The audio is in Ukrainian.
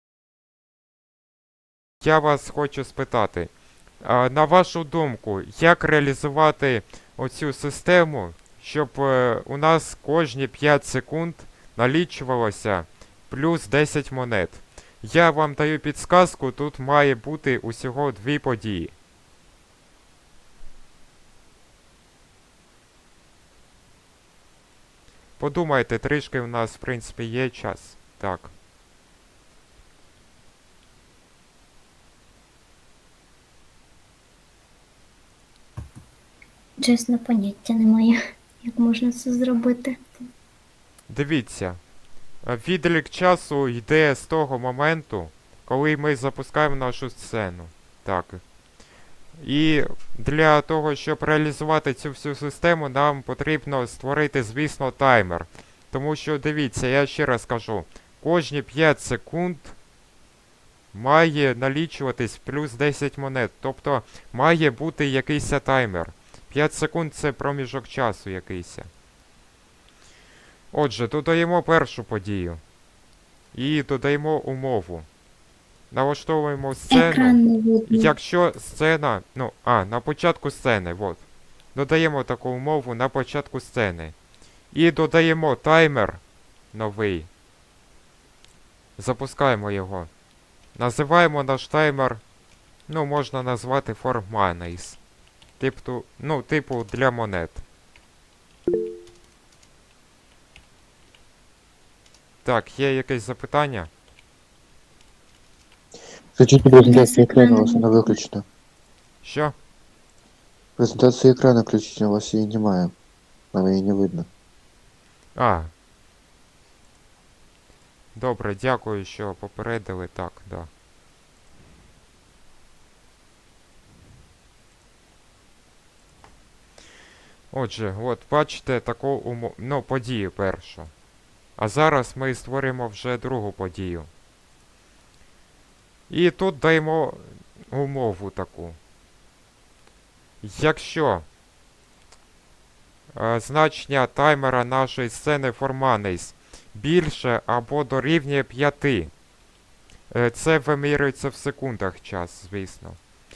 Я вас хочу спитати, на вашу думку, як реалізувати оцю систему, щоб е, у нас кожні 5 секунд налічувалося плюс 10 монет. Я вам даю підсказку, тут має бути усього дві події. Подумайте, трішки в нас, в принципі, є час. Так. Чесно, поняття немає, як можна це зробити. Дивіться, відлік часу йде з того моменту, коли ми запускаємо нашу сцену. Так. І для того, щоб реалізувати цю всю систему, нам потрібно створити, звісно, таймер. Тому що, дивіться, я ще раз кажу, кожні 5 секунд має налічуватись плюс 10 монет. Тобто має бути якийсь таймер. 5 секунд це проміжок часу якийсь. Отже, додаємо першу подію. І додаємо умову. Налаштовуємо сцену. Якщо сцена. Ну, а, на початку сцени, от. Додаємо таку умову на початку сцени. І додаємо таймер новий. Запускаємо його. Називаємо наш таймер. Ну, можна назвати for monies. Типу, ну, типу для монет. Так, є якесь запитання? Скажіть презентацію екрану. у вас вона виключена. Що? Презентацію екрану включена, у вас її немає. Нам її не видно. А. Добре, дякую, що попередили. Так, да. Отже, от бачите таку умо... ну, подію першу. А зараз ми створюємо вже другу подію. І тут даємо умову таку. Якщо е, значення таймера нашої сцени Formanis більше або дорівнює 5, е, це вимірюється в секундах час, звісно.